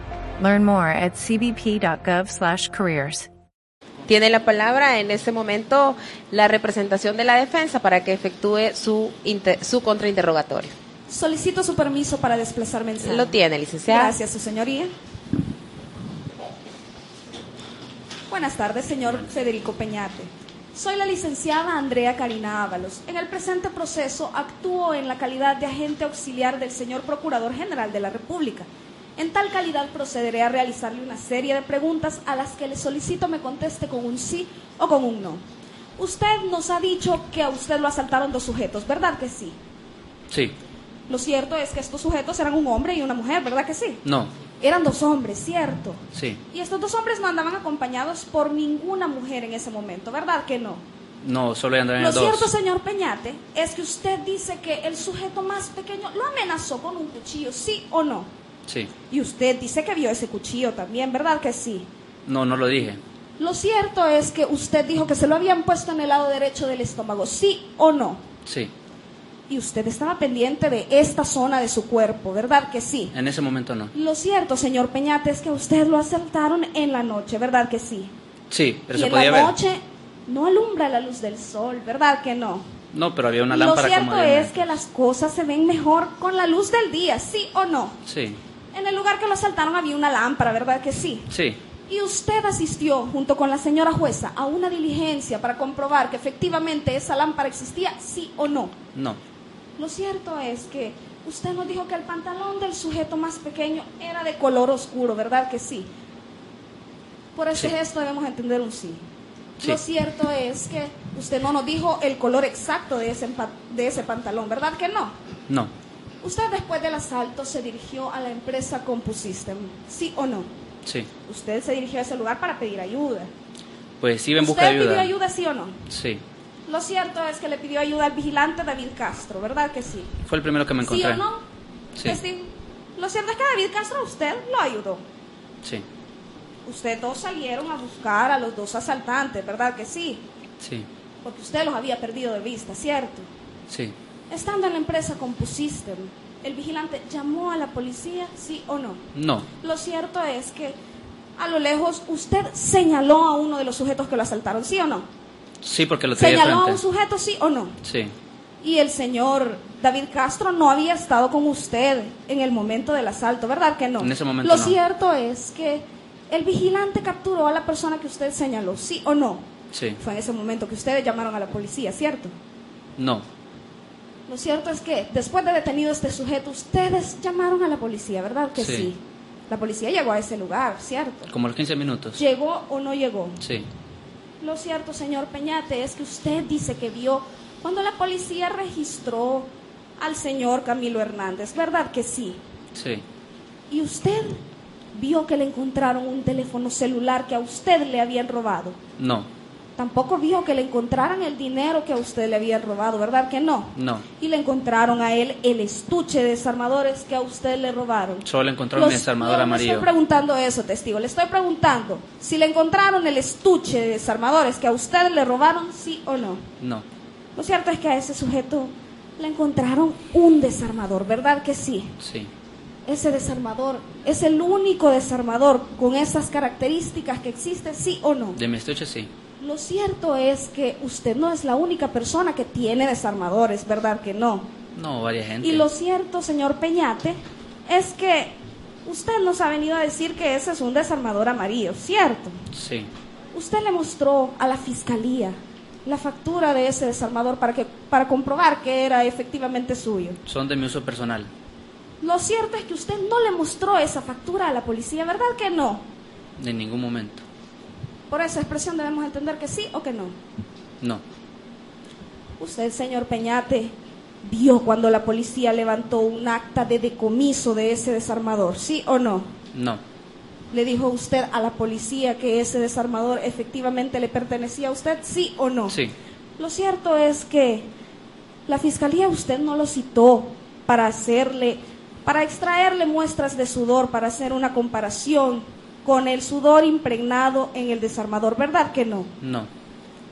Learn more at cbp.gov/careers. Tiene la palabra en este momento la representación de la defensa para que efectúe su, inter- su contrainterrogatorio. Solicito su permiso para desplazarme en sala. Lo tiene, licenciada. Gracias, su señoría. Buenas tardes, señor Federico Peñate. Soy la licenciada Andrea Karina Ábalos. En el presente proceso actúo en la calidad de agente auxiliar del señor Procurador General de la República. En tal calidad procederé a realizarle una serie de preguntas a las que le solicito me conteste con un sí o con un no. Usted nos ha dicho que a usted lo asaltaron dos sujetos, ¿verdad que sí? Sí, Lo cierto es que estos sujetos eran un hombre y una mujer, ¿verdad que sí? no, Eran dos hombres, ¿cierto? sí, Y estos dos hombres no andaban acompañados por ninguna mujer en ese momento, ¿verdad que no? no, solo andan Lo en cierto, dos. señor Peñate, es que usted dice que el sujeto más pequeño lo amenazó con un cuchillo, ¿sí o no? Sí, Y usted dice que vio ese cuchillo también, ¿verdad que sí? no, no lo dije. Lo cierto es que usted dijo que se lo habían puesto en el lado derecho del estómago, ¿sí o no? Sí, Y usted estaba pendiente de esta zona de su cuerpo, ¿verdad que sí? en ese momento no. Lo cierto, señor Peñate, es que a usted lo asaltaron en la noche, ¿verdad que sí? Sí, pero y se en podía la ver. noche no alumbra la luz del sol, ¿verdad que no? No, pero había una Lo lámpara como cierto de... es que las cosas se ven mejor con la luz del día, ¿sí o no? Sí, En el lugar que lo asaltaron había una lámpara, ¿verdad que sí? sí, Y usted asistió junto con la señora jueza a una diligencia para comprobar que efectivamente esa lámpara existía, ¿sí o no? no, Lo cierto es que usted nos dijo que el pantalón del sujeto más pequeño era de color oscuro, ¿verdad que sí? Por este Sí. gesto debemos entender un sí. Sí. Lo cierto es que usted no nos dijo el color exacto de ese, empa- de ese pantalón, ¿verdad que no? no, Usted después del asalto se dirigió a la empresa Compusystem, ¿sí o no? sí. Usted se dirigió a ese lugar para pedir ayuda. Pues iba en busca ¿Usted de ayuda. pidió ayuda, sí o no? Sí, Lo cierto es que le pidió ayuda al vigilante David Castro, ¿verdad que sí? fue el primero que me ¿Sí encontré. o no? Sí. Testigo. Lo cierto es que David Castro usted lo ayudó. Sí, Ustedes dos salieron a buscar a los dos asaltantes, ¿verdad que sí? sí, Porque usted los había perdido de vista, ¿cierto? sí, Estando en la empresa Compusystem, el vigilante llamó a la policía, ¿sí o no? no, Lo cierto es que a lo lejos usted señaló a uno de los sujetos que lo asaltaron, ¿sí o no? sí, porque lo tenía Señaló a un frente. sujeto, ¿sí o no? Sí, Y el señor David Castro no había estado con usted en el momento del asalto, ¿verdad que no? En ese momento Lo no. cierto es que el vigilante capturó a la persona que usted señaló, ¿sí o no? sí, Fue en ese momento que ustedes llamaron a la policía, ¿cierto? no, Lo cierto es que después de detenido este sujeto, ustedes llamaron a la policía, ¿verdad que sí? Sí. La policía llegó a ese lugar, ¿cierto? como los 15 minutos. ¿Llegó o no llegó? Sí, Lo cierto, señor Peñate, es que usted dice que vio cuando la policía registró al señor Camilo Hernández, ¿verdad que sí? sí, Y usted vio que le encontraron un teléfono celular que a usted le habían robado. no, Tampoco vio que le encontraran el dinero que a usted le habían robado, ¿verdad que no? no, Y le encontraron a él el estuche de desarmadores que a usted le robaron. solo encontré Los- un desarmador no me amarillo. estoy preguntando eso, testigo. Le estoy preguntando si le encontraron el estuche de desarmadores que a usted le robaron, sí o no. No, Lo cierto es que a ese sujeto le encontraron un desarmador, ¿verdad que sí? sí, Ese desarmador es el único desarmador con esas características que existe, sí o no. de mi estuche sí. Lo cierto es que usted no es la única persona que tiene desarmadores, ¿verdad que no? No, varias gente. Y lo cierto, señor Peñate, es que usted nos ha venido a decir que ese es un desarmador amarillo, ¿cierto? Sí, Usted le mostró a la fiscalía la factura de ese desarmador para, que, para comprobar que era efectivamente suyo. son de mi uso personal. Lo cierto es que usted no le mostró esa factura a la policía, ¿verdad que no? En ningún momento. Por esa expresión debemos entender que sí o que no. No, Usted, señor Peñate, vio cuando la policía levantó un acta de decomiso de ese desarmador, ¿sí o no? no, ¿Le dijo usted a la policía que ese desarmador efectivamente le pertenecía a usted, sí o no? Sí. Lo cierto es que la fiscalía usted no lo citó para hacerle, para extraerle muestras de sudor, para hacer una comparación con el sudor impregnado en el desarmador, ¿verdad que no? No.